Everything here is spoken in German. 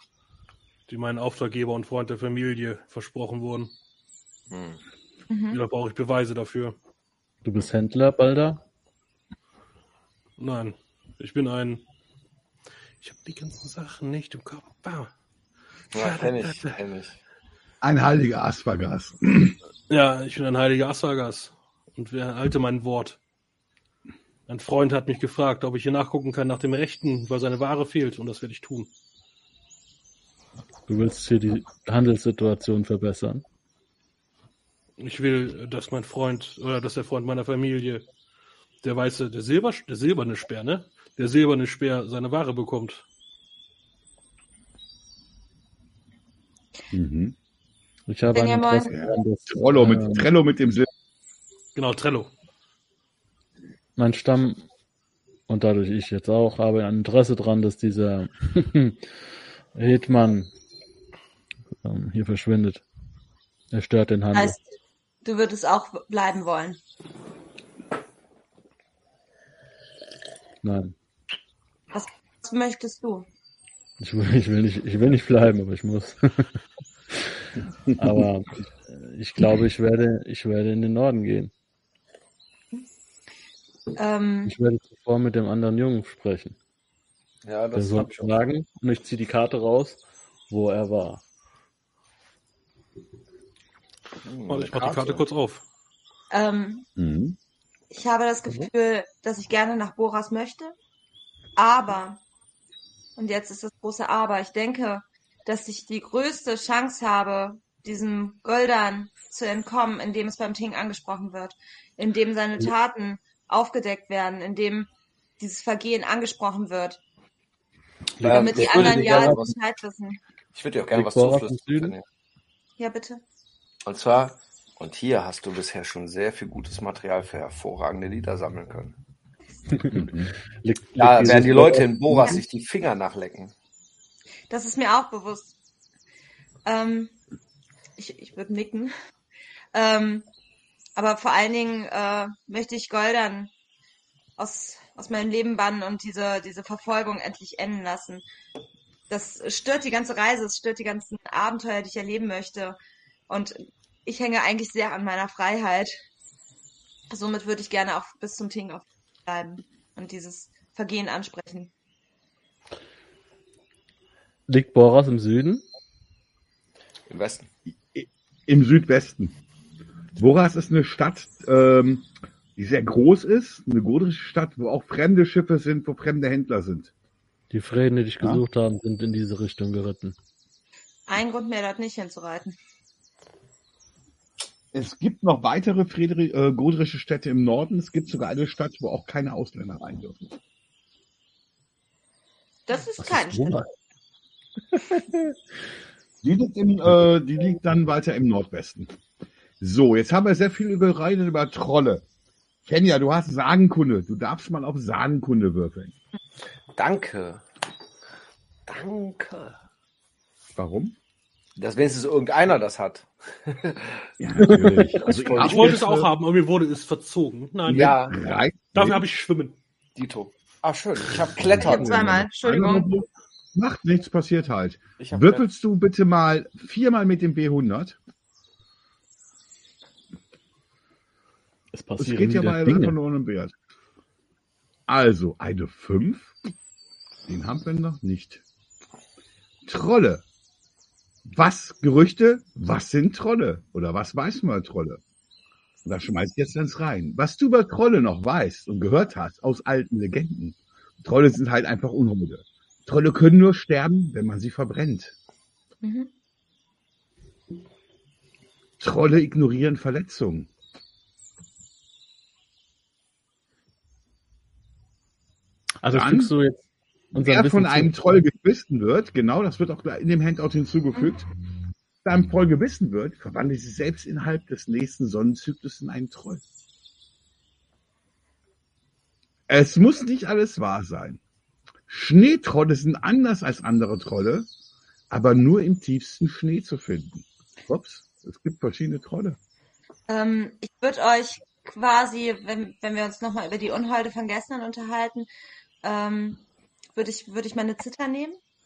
die meinen Auftraggeber und Freund der Familie versprochen wurden. Hm. Mhm. Da brauche ich Beweise dafür. Du bist Händler, Balda? Nein, ich bin ein. Ich habe die ganzen Sachen nicht im Kopf. Ah. Ja, kenn ich, kenn ich. Ein heiliger Aspergas. Ja, ich bin ein heiliger Assagas und wer halte mein Wort. Ein Freund hat mich gefragt, ob ich hier nachgucken kann nach dem Rechten, weil seine Ware fehlt und das werde ich tun. Du willst hier die Handelssituation verbessern. Ich will, dass mein Freund oder dass der Freund meiner Familie, der weiße, der Silber, der silberne Speer, ne? Der silberne Speer seine Ware bekommt. Mhm. Ich habe Wenn ein ihr mal- Interesse daran, dass Trello mit, ähm, Trello mit dem Silber. Genau, Trello. mein Stamm und dadurch ich jetzt auch habe ein Interesse daran, dass dieser Hetman ähm, hier verschwindet. Er stört den Handel. Heißt, du würdest auch bleiben wollen. Nein, Was möchtest du? ich will, ich will nicht, ich will nicht bleiben, aber ich muss. aber äh, ich glaube, ich werde, ich werde in den Norden gehen. Ähm, Ich werde zuvor mit dem anderen Jungen sprechen. Ja, das soll ich sagen und ich ziehe die Karte raus, wo er war. Hm, Warte, ich mach die Karte kurz auf. ähm, Mhm. ich habe das Gefühl, dass ich gerne nach Boras möchte, aber, und jetzt ist das große Aber, ich denke, dass ich die größte Chance habe, diesem Goldan zu entkommen, indem es beim Ting angesprochen wird, indem seine Taten aufgedeckt werden, indem dieses Vergehen angesprochen wird, Ähm, damit die ich würde anderen ja Bescheid wissen. ich würde dir auch gerne was zuflüstern. Ja, bitte. Und zwar, und hier hast du bisher schon sehr viel gutes Material für hervorragende Lieder sammeln können. Da werden die Leute in Boras sich die Finger nachlecken. Das ist mir auch bewusst. Ähm, ich ich würde nicken. Ähm, aber vor allen Dingen äh, möchte ich Goldan aus, aus meinem Leben bannen und diese, diese Verfolgung endlich enden lassen. Das stört die ganze Reise, es stört die ganzen Abenteuer, die ich erleben möchte. Und ich hänge eigentlich sehr an meiner Freiheit. Somit würde ich gerne auch bis zum Ting auf bleiben und dieses Vergehen ansprechen. Liegt Boras im Süden? Im Westen. Im Südwesten. Boras ist eine Stadt, ähm, die sehr groß ist, eine godrische Stadt, wo auch fremde Schiffe sind, wo fremde Händler sind. Die Frähen, die dich Ja. gesucht haben, sind in diese Richtung geritten. Ein Grund mehr, dort nicht hinzureiten. Es gibt noch weitere Friedrich, äh, godrische Städte im Norden. Es gibt sogar eine Stadt, wo auch keine Ausländer rein dürfen. Das ist Was kein. Boras? Die liegt, im, äh, die liegt dann weiter im Nordwesten. So, jetzt haben wir sehr viel geredet über Trolle. Kenya, du hast Sagenkunde. Du darfst mal auf Sagenkunde würfeln. Danke. Danke. Warum? Dass wenigstens irgendeiner das hat. Ja, natürlich. Also, Ich Ich wollte es auch haben, aber mir wurde es verzogen. Nein, Ja. Drei, dafür habe ich Schwimmen. Dito. Ah, schön. Ich habe Klettern. zweimal. Entschuldigung. Macht nichts, passiert halt. Würfelst du bitte mal viermal mit dem B100? Es Es passieren geht ja bei Dinge. einfach nur um den Wert. Also, eine 5. Den haben wir noch nicht. Trolle. Was Gerüchte? Was sind Trolle? Oder was weiß man über Trolle? Und da schmeißt jetzt eins rein. Was du über Trolle noch weißt und gehört hast aus alten Legenden. Trolle sind halt einfach Unholde. Trolle können nur sterben, wenn man sie verbrennt. Mhm. Trolle ignorieren Verletzungen. Also Dann- fügst du jetzt unseren Wer von zu. einem Troll gebissen wird, genau, das wird auch in dem Handout hinzugefügt, wer einem Troll gebissen wird, verwandelt sich selbst innerhalb des nächsten Sonnenzyklus in einen Troll. Es muss nicht alles wahr sein. Schneetrolle sind anders als andere Trolle, aber nur im tiefsten Schnee zu finden. Ups, es gibt verschiedene Trolle. Ähm, ich würde euch quasi, wenn, wenn wir uns nochmal über die Unholde von gestern unterhalten, ähm, würde ich, würde ich meine Zither nehmen.